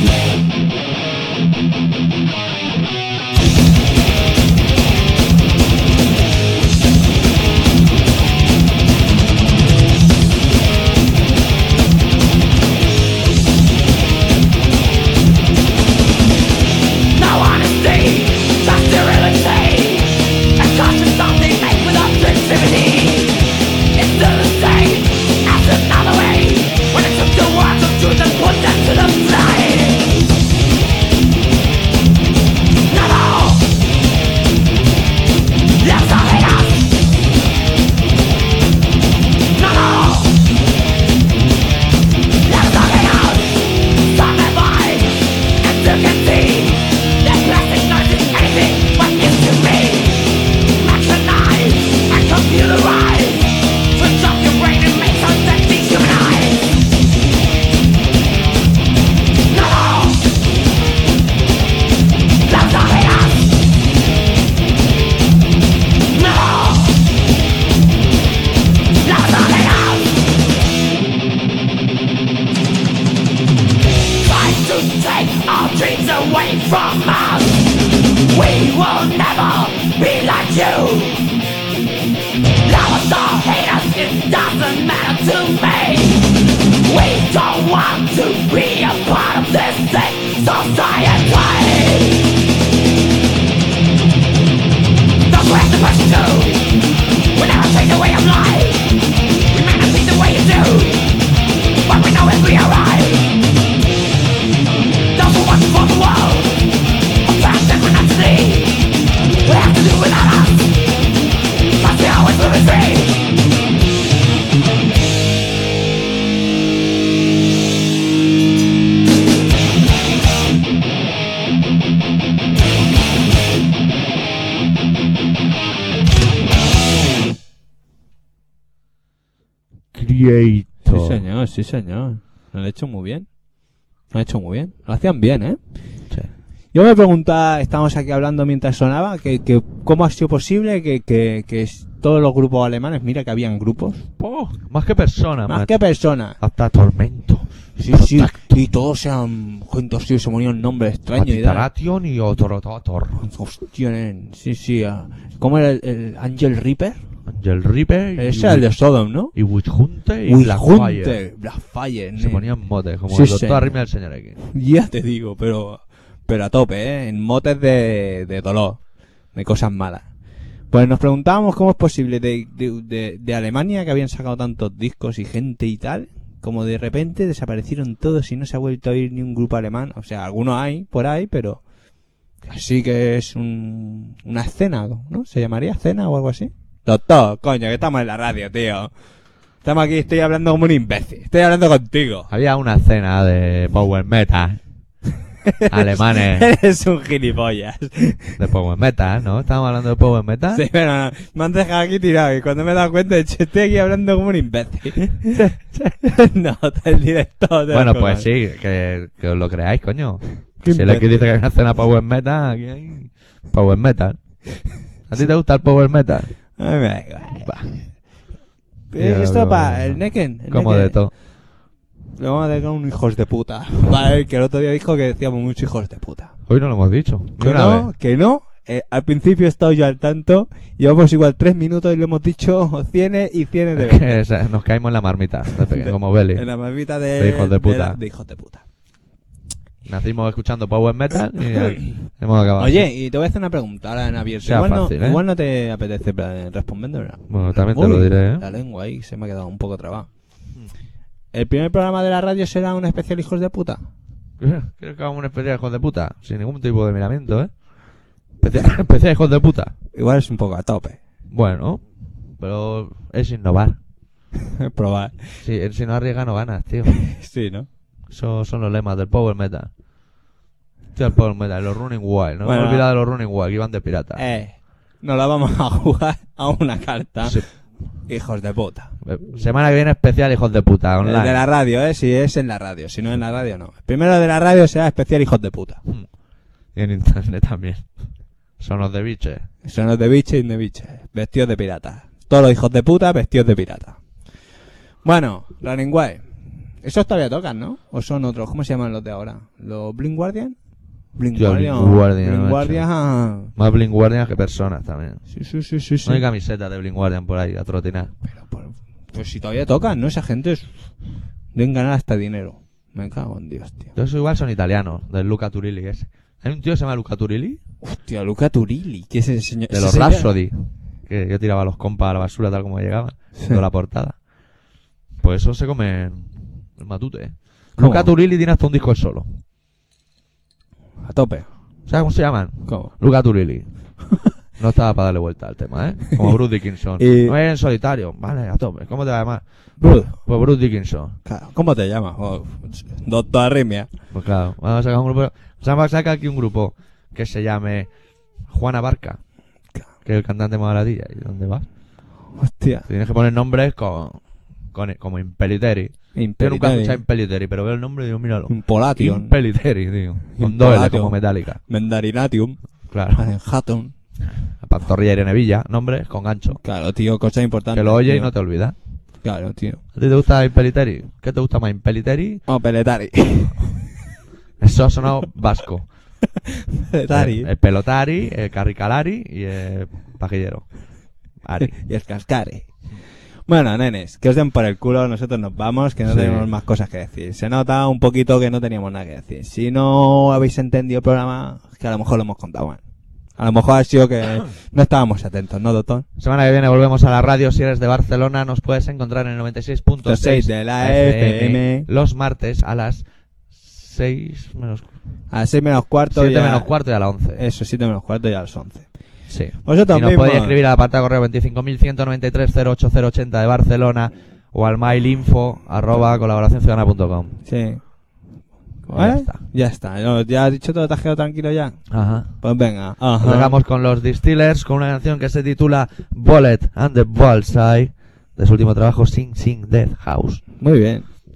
No honesty, just sterility. And conscious something made with objectivity. It's still the same as another way. When it took the words of truth and put them to the flame. Never. There's no hate us. Never. There's no hate us. Some advice, as you can see, that plastic noise is anything but used to be. Mechanized and computerized, switch off your brain and make us that dehumanized. No, that's not enough. No, that's not enough. try to take our dreams away from us. We will never be like you. Love us or hate us, it doesn't matter to me. We don't want to be a part of this sick society. Don't let the person do. We never change the way of life. We may not see the way you do, but we know it'll be alright. Don't for what for the world A fact that we're not today We have to do without us Must be always living free Creator. Sí, señor, sí, señor. Lo han hecho muy bien. Lo han hecho muy bien. Lo hacían bien, ¿eh? Sí. Yo me preguntaba, estábamos aquí hablando mientras sonaba, que, que cómo ha sido posible que, que- que s- todos los grupos alemanes, mira que habían grupos, Po, más que persona, más macho. que personas. Hasta tormento. Sí, sí, y todos eran gente así, se ponían nombres extraños y tal. Patitaration y Otorototor. Hostia, nen, sí, sí. ah. ¿Cómo era el, el Angel Reaper? Angel Reaper. y Ese era el de Sodom, ¿no? Y Witch Hunter y Uy, Black Hunter, Fire. Blackfire, Se nen. ponían motes, como Sí, el doctor señor. arriba del señor aquí. Ya te digo, pero, pero a tope, ¿eh? En motes de, de dolor, de cosas malas. Pues nos preguntábamos cómo es posible de, de- de- de Alemania, que habían sacado tantos discos y gente y tal, como de repente desaparecieron todos y no se ha vuelto a oír ni un grupo alemán. O sea, algunos hay por ahí, pero así que es un, una escena, ¿no? ¿Se llamaría escena o algo así? Doctor, coño, que estamos en la radio, tío. Estamos aquí, estoy hablando como un imbécil. Estoy hablando contigo. Había una escena de Power Metal. Alemanes Eres un gilipollas. de Power Metal, ¿no? Estábamos hablando de Power Metal. Sí, pero no, me han dejado aquí tirado y cuando me he dado cuenta he dicho, estoy aquí hablando como un imbécil. no, el director. de Bueno, la pues cola. sí, que, que os lo creáis, coño. Qué Si le invento. dice que hay una escena Power Metal, aquí hay Power Metal. ¿A ti te gusta el Power Metal? Ay, me da igual. Bah, Eh, Ya, Esto lo- para el Necken. el como Necken. de todo. Lo vamos a dejar un hijos de puta. Vale, que el otro día dijo que decíamos muchos hijos de puta. Hoy no lo hemos dicho. ni Que una no, vez. que no. eh, al principio he estado yo al tanto. Llevamos igual tres minutos y lo hemos dicho cienes y cienes de Es veces. que se- nos caímos en la marmita, de pequeño, De- como Belly. En la maldita de, De hijos de puta. la- de hijos de puta. Nacimos escuchando Power Metal y ya hemos acabado. Oye, y te voy a hacer una pregunta ahora en abierto. Sea Igual, fácil, no, ¿eh? igual no te apetece eh, responderme. ¿no? Bueno, también te lo Uy, diré, ¿eh? La lengua ahí se me ha quedado un poco trabada. ¿El primer programa de la radio será un especial hijos de puta? Creo que hagamos una especie de hijos de puta, sin ningún tipo de miramiento, ¿eh? Especie, especie de hijos de puta. Igual es un poco a tope. Bueno, pero es innovar. Probar. Sí, si no arriesga no ganas, tío. Sí, ¿no? Eso son los lemas del Power Metal. Tío, el Power Metal, los Running Wild. No me Bueno. he olvidado de los Running Wild, que iban de pirata. Eh, nos la vamos a jugar a una carta. Sí. Hijos de puta. Eh, Semana que viene especial, hijos de puta, El online. de la radio, ¿eh? Si es en la radio. Si no en la radio, no. El primero de la radio será especial hijos de puta. Y en internet también. Son los de biches. Son los de biche y de biche. Vestidos de pirata. Todos los hijos de puta vestidos de pirata. Bueno, Running Wild. Esos todavía tocan, ¿no? ¿O son otros? ¿Cómo se llaman los de ahora? ¿Los Blink Guardian? Blink Yo, Guardian. Blink Guardian, Blink macho. Guardian. Más Blink Guardian que personas también. Sí, sí, sí, sí. sí. No hay camisetas de Blink Guardian por ahí a trotinar. Pero, por- pues si todavía tocan, ¿no? Esa gente es... Deben ganar hasta dinero. Me cago en Dios, tío. Yo soy igual, son italianos, del Luca Turilli ese. Hay un tío que se llama Luca Turilli, Hostia, Luca Turilli. ¿Qué es ese señor? de ese los señor- Rhapsody, que yo tiraba a los compas a la basura tal como llegaban, viendo la portada. Pues eso se come el matute. ¿Cómo? Luca Turilli tiene hasta un disco él solo. A tope. ¿Sabes cómo se llaman? ¿Cómo? Luca Turilli. No estaba para darle vuelta al tema, ¿eh? Como Bruce Dickinson. Y- No eres en solitario. Vale, a tope. ¿Cómo te va a llamar? Bruce. Pues Bruce Dickinson. Claro, ¿Cómo te llamas? Oh, doctor Arrimia. Pues claro, vamos a sacar un grupo. Vamos a sacar aquí un grupo que se llame Juana Barca, que es el cantante más baratilla. ¿Y dónde vas? Hostia. Tienes que poner nombres con, con- como Impeliteri. Yo nunca he escuchado Impeliteri, pero veo el nombre y digo, míralo. Impolation. Impeliteri, digo. Con Impolation. dos L como metálica. Mendarinatium. Claro. Manhattan. La Pantorrilla Irene Villa, nombres con gancho. Claro, tío, cosas importantes. Que lo oyes y tío. no te olvidas. Claro, tío. ¿A ti te gusta Impeliteri? ¿Qué te gusta más, Impeliteri? Oh, Peletari. Eso ha sonado vasco. Peletari. El, el pelotari, el carricalari y el pajillero. Ari. y el cascare. Bueno, nenes, que os den por el culo, nosotros nos vamos, que no Sí. tenemos más cosas que decir. Se nota un poquito que no teníamos nada que decir. Si no habéis entendido el programa, es que a lo mejor lo hemos contado mal. A lo mejor ha sido que no estábamos atentos, ¿no, doctor? Semana que viene volvemos a la radio. Si eres de Barcelona, nos puedes encontrar en el 96.6 de la FM. Los martes a las 6 menos A las 6 menos cuarto 7 y a- menos cuarto y a las 11. Eso, 7 menos cuarto y a las 11. Sí. Vosotros Y nos mismos. podéis escribir al apartado correo 25.193.08080 de Barcelona o al mail info arroba colaboracionciudadana.com. Sí. Ya ¿Eh? está. Ya está. ¿no? ¿Ya has dicho todo? ¿Te has quedado tranquilo ya? Ajá. Pues venga. Nos Ajá. dejamos con los Distillers con una canción que se titula Bullet and the Bullseye de su último trabajo, Sing Sing Death House. Muy bien.